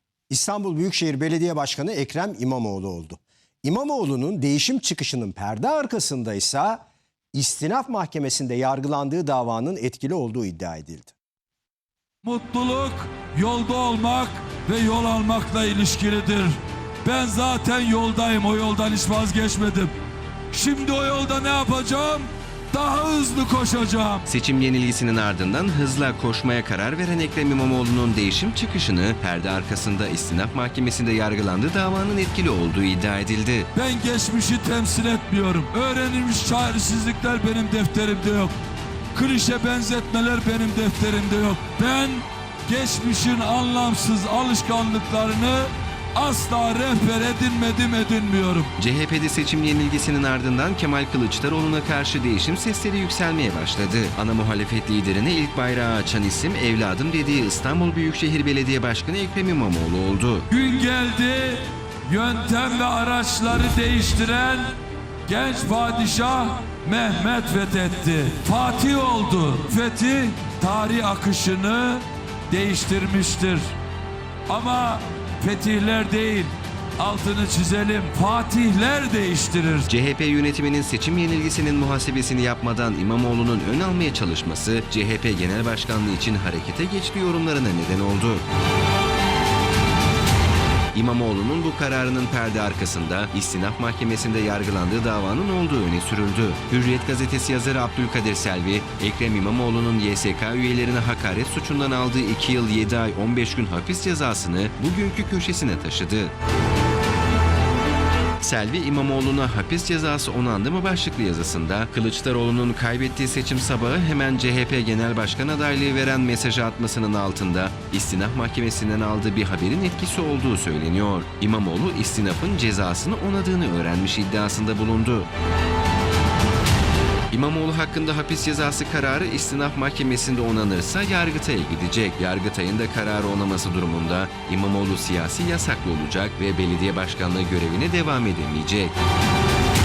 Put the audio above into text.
İstanbul Büyükşehir Belediye Başkanı Ekrem İmamoğlu oldu. İmamoğlu'nun değişim çıkışının perde arkasında ise istinaf mahkemesinde yargılandığı davanın etkili olduğu iddia edildi. Mutluluk yolda olmak ve yol almakla ilişkilidir. Ben zaten yoldayım, o yoldan hiç vazgeçmedim. Şimdi o yolda ne yapacağım? Daha hızlı koşacağım. Seçim yenilgisinin ardından hızla koşmaya karar veren Ekrem İmamoğlu'nun değişim çıkışını perde arkasında istinaf mahkemesinde yargılandığı davanın etkili olduğu iddia edildi. Ben geçmişi temsil etmiyorum. Öğrenilmiş çaresizlikler benim defterimde yok. Klişe benzetmeler benim defterimde yok. Ben geçmişin anlamsız alışkanlıklarını asla rehber edinmedim edinmiyorum. CHP'de seçim yenilgisinin ardından Kemal Kılıçdaroğlu'na karşı değişim sesleri yükselmeye başladı. Ana muhalefet liderine ilk bayrağı açan isim evladım dediği İstanbul Büyükşehir Belediye Başkanı Ekrem İmamoğlu oldu. Gün geldi, yöntem ve araçları değiştiren genç padişah Mehmet fethetti. Fatih oldu. Fethi tarih akışını değiştirmiştir. Ama fetihler değil, altını çizelim, fatihler değiştirir. CHP yönetiminin seçim yenilgisinin muhasebesini yapmadan İmamoğlu'nun ön almaya çalışması CHP Genel Başkanlığı için harekete geçti yorumlarına neden oldu. İmamoğlu'nun bu kararının perde arkasında istinaf mahkemesinde yargılandığı davanın olduğu öne sürüldü. Hürriyet gazetesi yazarı Abdülkadir Selvi, Ekrem İmamoğlu'nun YSK üyelerine hakaret suçundan aldığı 2 yıl 7 ay 15 gün hapis cezasını bugünkü köşesine taşıdı. Selvi İmamoğlu'na hapis cezası onandı mı başlıklı yazısında Kılıçdaroğlu'nun kaybettiği seçim sabahı hemen CHP Genel Başkan adaylığı veren mesajı atmasının altında istinaf mahkemesinden aldığı bir haberin etkisi olduğu söyleniyor. İmamoğlu istinafın cezasını onadığını öğrenmiş iddiasında bulundu. İmamoğlu hakkında hapis cezası kararı istinaf mahkemesinde onanırsa Yargıtay'a gidecek. Yargıtay'ın da kararı onaması durumunda İmamoğlu siyasi yasaklı olacak ve belediye başkanlığı görevine devam edemeyecek.